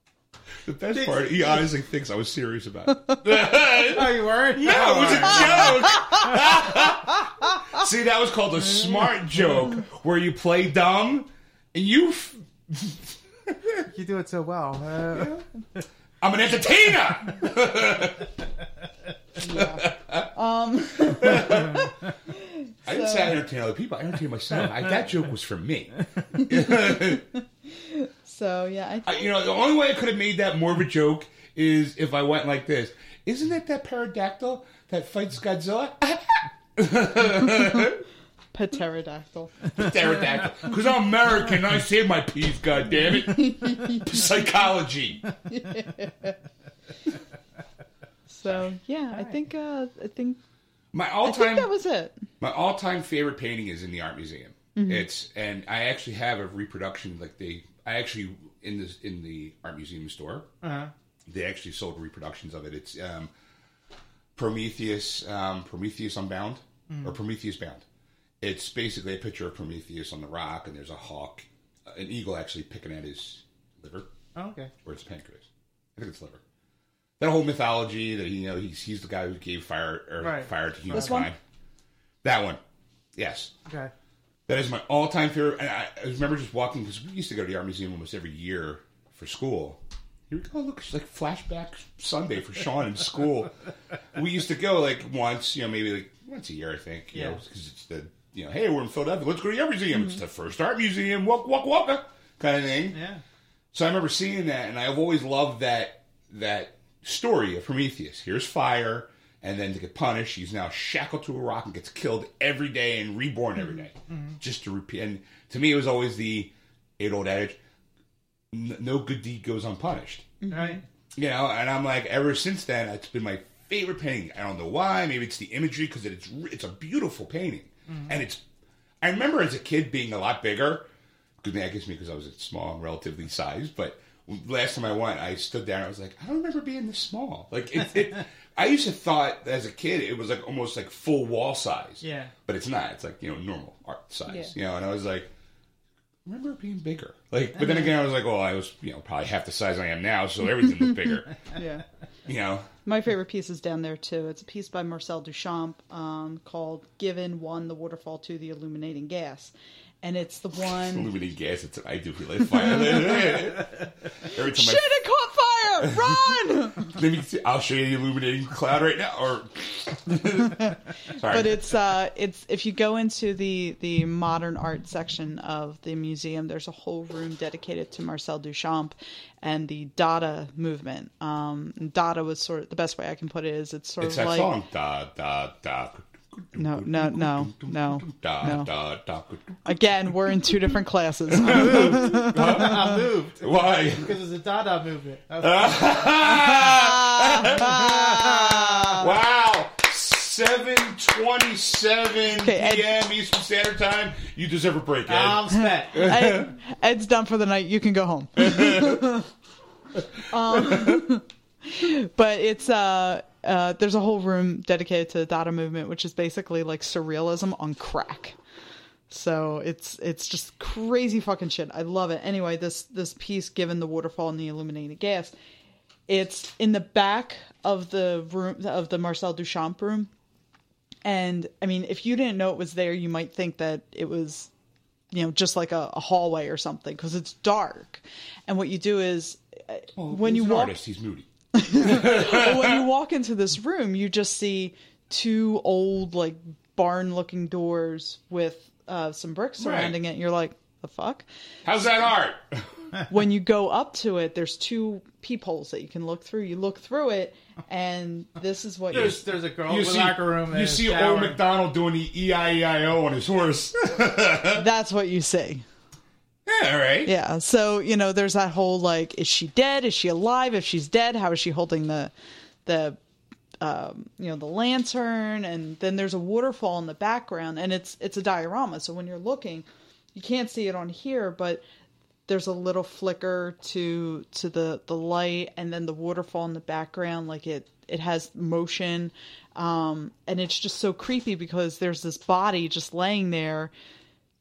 The best part, he honestly thinks I was serious about it. Oh, you weren't? No, it was a joke. See, that was called a smart joke, where you play dumb, and you. F- You do it so well. Uh, I'm an entertainer. Um, I didn't say I entertain other people. I entertain myself. I, that joke was for me. So yeah, I I, you know, the only way I could have made that more of a joke is if I went like this. Isn't it that pterodactyl that fights Godzilla? pterodactyl. pterodactyl. Because I'm American, I say my piece. God damn it! Psychology. So yeah, I think uh, I think My all-time think that was it. My all-time favorite painting is in the art museum. It's and I actually have a reproduction. Like they, I actually in this in the art museum store, uh-huh. they actually sold reproductions of it. It's um, Prometheus, um, Prometheus Unbound or Prometheus Bound. It's basically a picture of Prometheus on the rock, and there's a hawk, an eagle actually picking at his liver Oh, okay. or it's pancreas. I think it's liver. That whole mythology that you know he's he's the guy who gave fire or Right. fire to humankind. That one, yes, Okay. That is my all time favorite. And I, I remember just walking because we used to go to the art museum almost every year for school. Here we go. Look, it's like flashback Sunday for Sean in school. we used to go like once, you know, maybe like once a year, I think. You Yeah. because it's the you know, hey, we're in Philadelphia. Let's go to the art museum. It's the first art museum. Walk, walk, walk, uh, kind of thing. Yeah. So I remember seeing that, and I've always loved that that story of Prometheus. Here's fire, and then to get punished, he's now shackled to a rock and gets killed every day and reborn every day, mm-hmm. Mm-hmm. just to repeat. And to me, it was always the age old adage: "No good deed goes unpunished." Mm-hmm. Right. You know, and I'm like, ever since then, it's been my favorite painting. I don't know why. Maybe it's the imagery because it's it's a beautiful painting, and it's. I remember as a kid being a lot bigger. Good thing I guess me because I was small and relatively sized. But last time I went, I stood there and I was like, I don't remember being this small. Like it, it I used to thought as a kid it was like almost like full wall size. Yeah. But it's not. It's like you know normal art size. Yeah. You know, and I was like. I remember it being bigger. Like, but then again, I was like, well, I was, you know, probably half the size I am now, so everything looked bigger. Yeah. You know, My favorite piece is down there too. It's a piece by Marcel Duchamp um, called "Given One: The Waterfall to the Illuminating Gas," and it's the one. illuminating gas. It's I do like fire. Every time Shit! It caught! Run! Let me see, I'll show you the illuminating cloud right now. Or sorry, but it's uh it's if you go into the the modern art section of the museum there's a whole room dedicated to Marcel Duchamp and the Dada movement um Dada was sort of the best way I can put it is it's sort it's of that like song. Da da da. No no no no no da da. again we're in two different classes I moved Why? because it's a Dada movement. Wow. 7:27 Okay, Ed- p.m. Eastern Standard Time. You deserve a break, Ed. I'm spent. Ed, Ed's done for the night you can go home um, but it's uh uh, there's a whole room dedicated to the Dada movement, which is basically like surrealism on crack. So it's it's just crazy fucking shit. I love it. Anyway, this this piece, given the waterfall and the illuminated gas, it's in the back of the room of the Marcel Duchamp room. And I mean, if you didn't know it was there, you might think that it was you know just like a, a hallway or something because it's dark and what you do is uh, when He's you an walk artist, he's moody. Well, when you walk into this room, you just see two old, like barn looking doors with uh, some bricks surrounding it. And you're like, the fuck? How's that art? When you go up to it, there's two peepholes that you can look through. You look through it, and this is what you There's there's a girl You with see, locker room. you see shower. old McDonald doing the E I E I O on his horse. that's what you see. Yeah, all right. Yeah. So, you know, there's that whole like, is she dead? Is she alive? If she's dead, how is she holding the the um, you know, the lantern and then there's a waterfall in the background and it's it's a diorama. So when you're looking, you can't see it on here, but there's a little flicker to to the the light and then the waterfall in the background like it it has motion um and it's just so creepy because there's this body just laying there